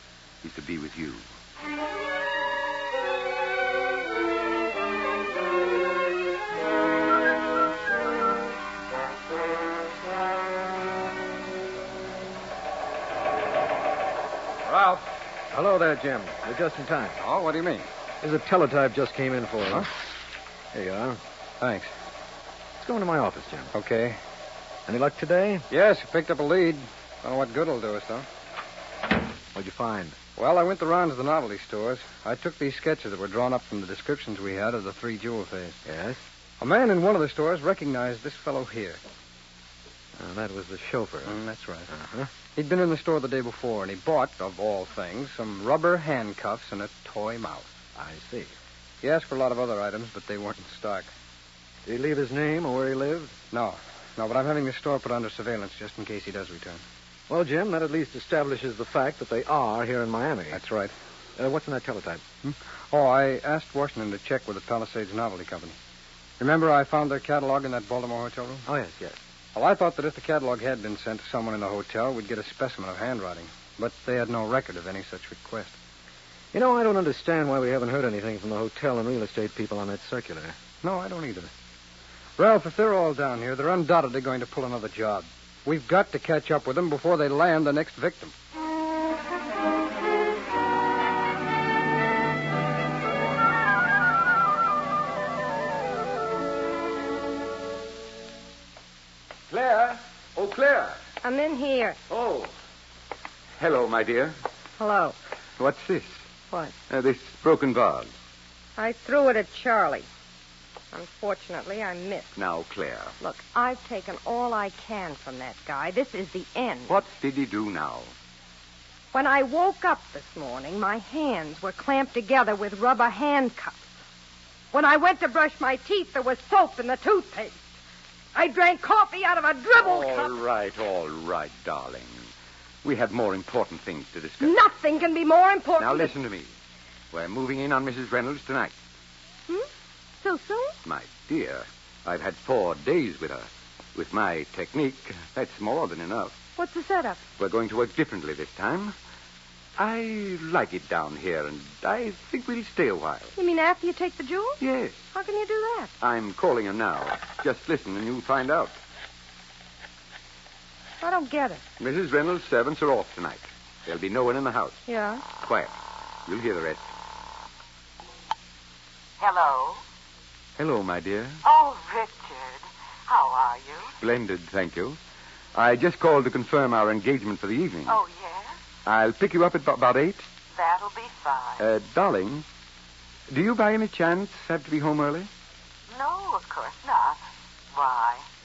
is to be with you. Ralph. Hello there, Jim. You're just in time. Oh, what do you mean? There's a teletype just came in for you. Here you are. Thanks. Let's go into my office, Jim. Okay. Any luck today? Yes, you picked up a lead. Don't know what good it'll do us, though. What'd you find? Well, I went the rounds of the novelty stores. I took these sketches that were drawn up from the descriptions we had of the three jewel thieves. Yes. A man in one of the stores recognized this fellow here. Uh, that was the chauffeur. Mm, that's right. Uh-huh. He'd been in the store the day before, and he bought, of all things, some rubber handcuffs and a toy mouth. I see. He asked for a lot of other items, but they weren't in stock. Did he leave his name or where he lived? No. No, but I'm having the store put under surveillance just in case he does return. Well, Jim, that at least establishes the fact that they are here in Miami. That's right. Uh, what's in that teletype? Hmm? Oh, I asked Washington to check with the Palisades Novelty Company. Remember, I found their catalog in that Baltimore hotel room? Oh, yes, yes. Well, I thought that if the catalog had been sent to someone in the hotel, we'd get a specimen of handwriting. But they had no record of any such request. You know, I don't understand why we haven't heard anything from the hotel and real estate people on that circular. No, I don't either. Ralph, if they're all down here, they're undoubtedly going to pull another job. We've got to catch up with them before they land the next victim. Claire? Oh, Claire. I'm in here. Oh. Hello, my dear. Hello. What's this? What? Uh, this broken vase. I threw it at Charlie. Unfortunately, I missed. Now, Claire. Look, I've taken all I can from that guy. This is the end. What did he do now? When I woke up this morning, my hands were clamped together with rubber handcuffs. When I went to brush my teeth, there was soap in the toothpaste. I drank coffee out of a dribble All cup. right, all right, darling. We have more important things to discuss. Nothing can be more important. Now than- listen to me. We're moving in on Mrs. Reynolds tonight. Hmm? So soon? My dear, I've had four days with her. With my technique, that's more than enough. What's the setup? We're going to work differently this time. I like it down here, and I think we'll stay a while. You mean after you take the jewels? Yes. How can you do that? I'm calling her now. Just listen, and you'll find out. I don't get it. Mrs. Reynolds' servants are off tonight. There'll be no one in the house. Yeah? Quiet. You'll hear the rest. Hello? Hello, my dear. Oh, Richard. How are you? Splendid, thank you. I just called to confirm our engagement for the evening. Oh, yes? I'll pick you up at b- about eight. That'll be fine. Uh, darling, do you by any chance have to be home early? No, of course not. Why?